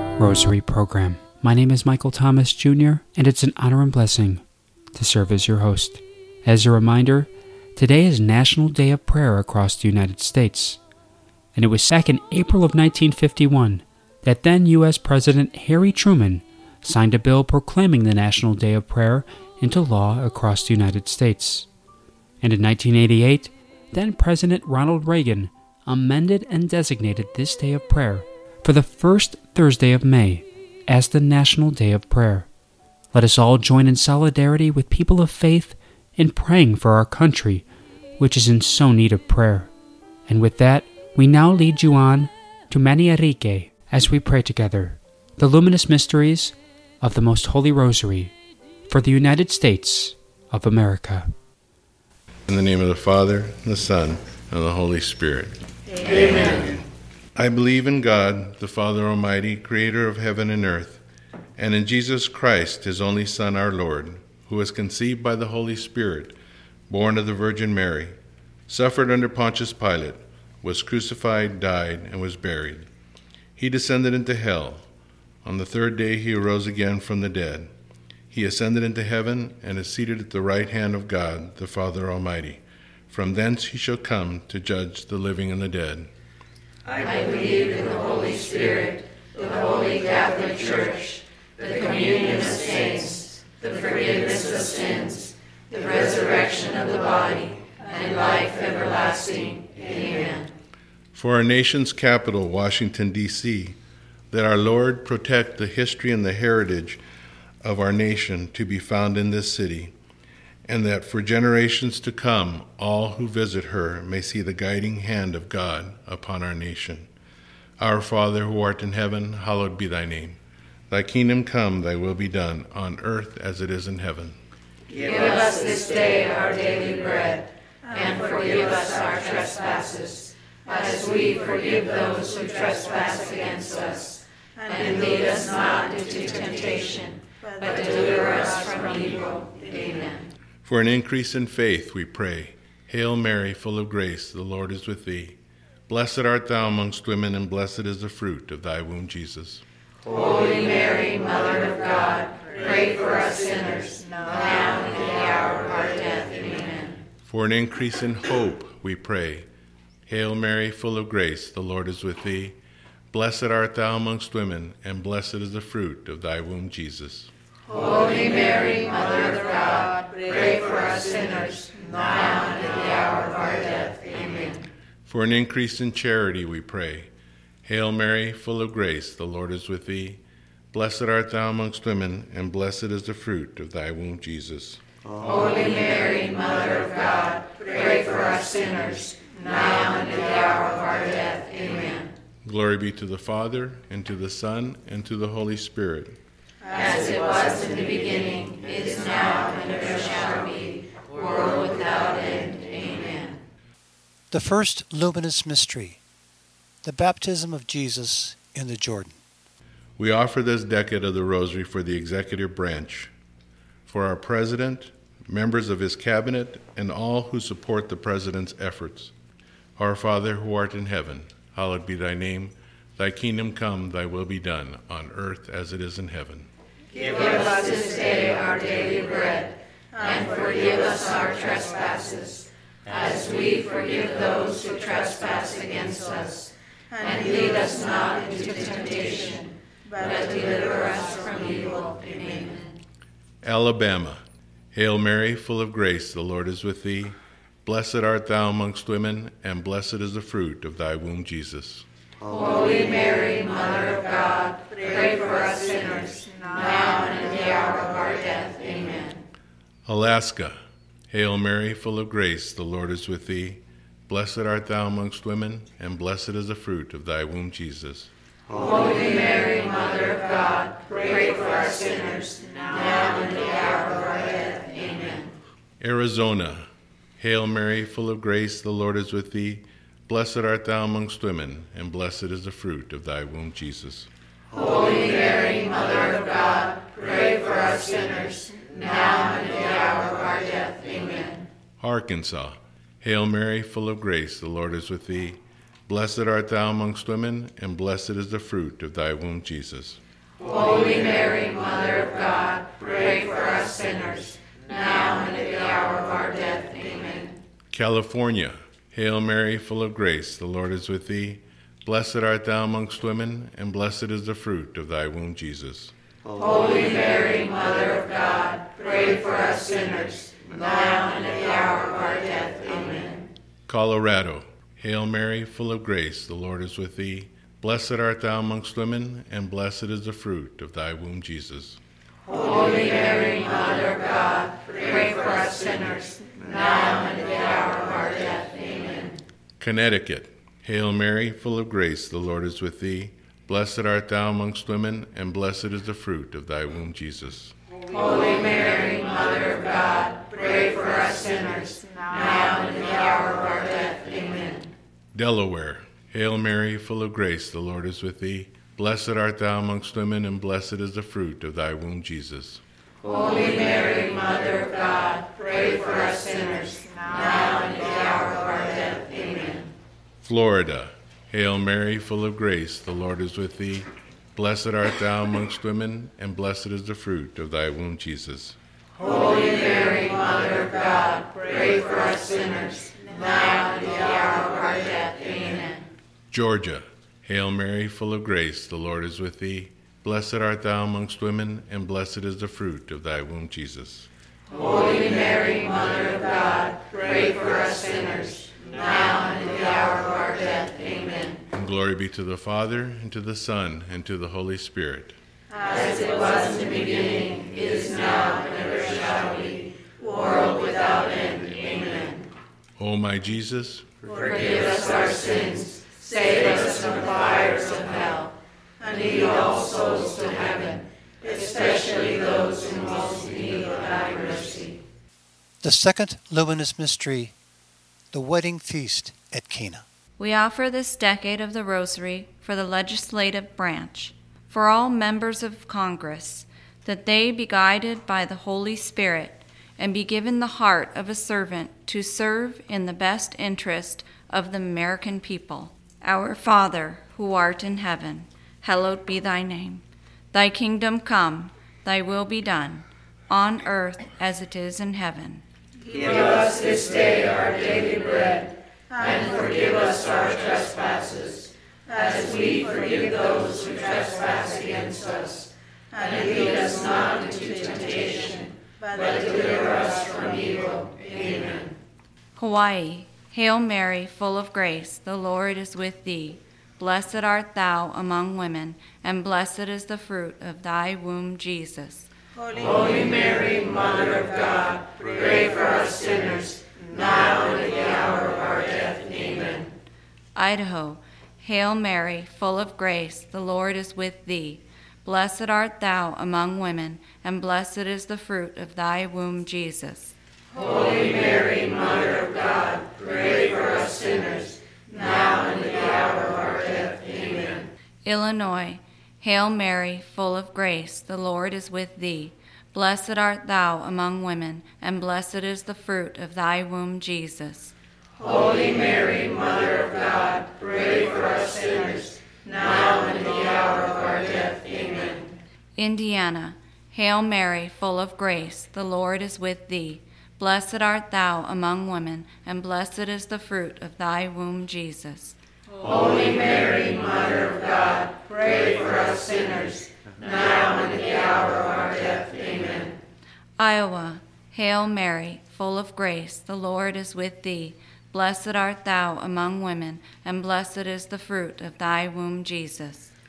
Rosary Program. My name is Michael Thomas Jr., and it's an honor and blessing to serve as your host. As a reminder, today is National Day of Prayer across the United States, and it was back in April of 1951 that then U.S. President Harry Truman signed a bill proclaiming the National Day of Prayer into law across the United States. And in 1988, then President Ronald Reagan amended and designated this day of prayer for the first Thursday of May as the National Day of Prayer. Let us all join in solidarity with people of faith in praying for our country, which is in so need of prayer. And with that, we now lead you on to Maniarique as we pray together the luminous mysteries of the Most Holy Rosary for the United States of America. In the name of the Father, and the Son, and the Holy Spirit. Amen. I believe in God, the Father Almighty, creator of heaven and earth, and in Jesus Christ, his only Son, our Lord, who was conceived by the Holy Spirit, born of the Virgin Mary, suffered under Pontius Pilate, was crucified, died, and was buried. He descended into hell. On the third day he arose again from the dead. He ascended into heaven and is seated at the right hand of God, the Father Almighty. From thence he shall come to judge the living and the dead. I believe in the Holy Spirit, the Holy Catholic Church, the communion of saints, the forgiveness of sins, the resurrection of the body, and life everlasting. Amen. For our nation's capital, Washington, D.C., that our Lord protect the history and the heritage of our nation to be found in this city and that for generations to come, all who visit her may see the guiding hand of God upon our nation. Our Father, who art in heaven, hallowed be thy name. Thy kingdom come, thy will be done, on earth as it is in heaven. Give us this day our daily bread, and forgive us our trespasses, as we forgive those who trespass against us. And lead us not into temptation, but deliver us from evil. Amen. For an increase in faith, we pray. Hail Mary, full of grace, the Lord is with thee. Blessed art thou amongst women, and blessed is the fruit of thy womb, Jesus. Holy Mary, Mother of God, pray for us sinners, now and in the hour of our death. Amen. For an increase in hope, we pray. Hail Mary, full of grace, the Lord is with thee. Blessed art thou amongst women, and blessed is the fruit of thy womb, Jesus. Holy Mary, Mother of God, pray for us sinners, now and at the hour of our death. Amen. For an increase in charity, we pray. Hail Mary, full of grace, the Lord is with thee. Blessed art thou amongst women, and blessed is the fruit of thy womb, Jesus. Holy Mary, Mother of God, pray for us sinners, now and at the hour of our death. Amen. Glory be to the Father, and to the Son, and to the Holy Spirit as it was in the beginning, is now, and ever shall be, world without end. Amen. The first luminous mystery, the baptism of Jesus in the Jordan. We offer this decade of the Rosary for the executive branch, for our President, members of his cabinet, and all who support the President's efforts. Our Father, who art in heaven, hallowed be thy name. Thy kingdom come, thy will be done, on earth as it is in heaven. Give us this day our daily bread, and forgive us our trespasses, as we forgive those who trespass against us. And lead us not into temptation, but deliver us from evil. Amen. Alabama. Hail Mary, full of grace, the Lord is with thee. Blessed art thou amongst women, and blessed is the fruit of thy womb, Jesus. Holy Mary, Mother of God, pray for us sinners, now and in the hour of our death. Amen. Alaska. Hail Mary, full of grace, the Lord is with thee. Blessed art thou amongst women, and blessed is the fruit of thy womb, Jesus. Holy Mary, Mother of God, pray for us sinners, now and in the hour of our death. Amen. Arizona. Hail Mary, full of grace, the Lord is with thee. Blessed art thou amongst women, and blessed is the fruit of thy womb, Jesus. Holy Mary, Mother of God, pray for us sinners, now and at the hour of our death. Amen. Arkansas. Hail Mary, full of grace, the Lord is with thee. Blessed art thou amongst women, and blessed is the fruit of thy womb, Jesus. Holy Mary, Mother of God, pray for us sinners, now and at the hour of our death. Amen. California, Hail Mary, full of grace, the Lord is with thee. Blessed art thou amongst women, and blessed is the fruit of thy womb, Jesus. Holy Mary, Mother of God, pray for us sinners, now and at the hour of our death. Amen. Colorado, Hail Mary, full of grace, the Lord is with thee. Blessed art thou amongst women, and blessed is the fruit of thy womb, Jesus. Holy Mary, Mother of God, pray for us sinners, now and at the hour of our death. Amen. Connecticut, Hail Mary, full of grace, the Lord is with thee. Blessed art thou amongst women, and blessed is the fruit of thy womb, Jesus. Holy Mary, Mother of God, pray for us sinners, now and at the hour of our death. Amen. Delaware, Hail Mary, full of grace, the Lord is with thee. Blessed art thou amongst women, and blessed is the fruit of thy womb, Jesus. Holy Mary, Mother of God, pray for us sinners, now and at the hour of our death. Amen. Florida, Hail Mary, full of grace, the Lord is with thee. Blessed art thou amongst women, and blessed is the fruit of thy womb, Jesus. Holy Mary, Mother of God, pray for us sinners, now and at the hour of our death. Amen. Georgia, Hail Mary, full of grace, the Lord is with thee. Blessed art thou amongst women, and blessed is the fruit of thy womb, Jesus. Holy Mary, Mother of God, pray for us sinners, now and at the hour of our death. Amen. And glory be to the Father, and to the Son, and to the Holy Spirit. As it was in the beginning, is now, and ever shall be, world without end. Amen. O my Jesus, Forgive us our sins, save us from the fires of hell, and lead all souls to heaven, especially those in most need of thy mercy. The second luminous mystery, the wedding feast at Cana. We offer this decade of the Rosary for the legislative branch, for all members of Congress, that they be guided by the Holy Spirit and be given the heart of a servant to serve in the best interest of the American people. Our Father, who art in heaven, hallowed be thy name. Thy kingdom come, thy will be done, on earth as it is in heaven. Give us this day our daily bread, and forgive us our trespasses, as we forgive those who trespass against us. And lead us not into temptation, but deliver us from evil. Amen. Hawaii, Hail Mary, full of grace, the Lord is with thee. Blessed art thou among women, and blessed is the fruit of thy womb, Jesus. Holy Mary, Mother of God, pray for us sinners, now and at the hour of our death. Amen. Idaho, Hail Mary, full of grace, the Lord is with thee. Blessed art thou among women, and blessed is the fruit of thy womb, Jesus. Holy Mary, Mother of God, pray for us sinners, now and at the hour of our death. Amen. Illinois, Hail Mary, full of grace, the Lord is with thee. Blessed art thou among women, and blessed is the fruit of thy womb, Jesus. Holy Mary, Mother of God, pray for us sinners, now and at the hour of our death. Amen. Indiana, Hail Mary, full of grace, the Lord is with thee. Blessed art thou among women, and blessed is the fruit of thy womb, Jesus. Holy Mary, Mother of God, pray for us sinners, now and at the hour of our death. Amen. Iowa, Hail Mary, full of grace, the Lord is with thee. Blessed art thou among women, and blessed is the fruit of thy womb, Jesus.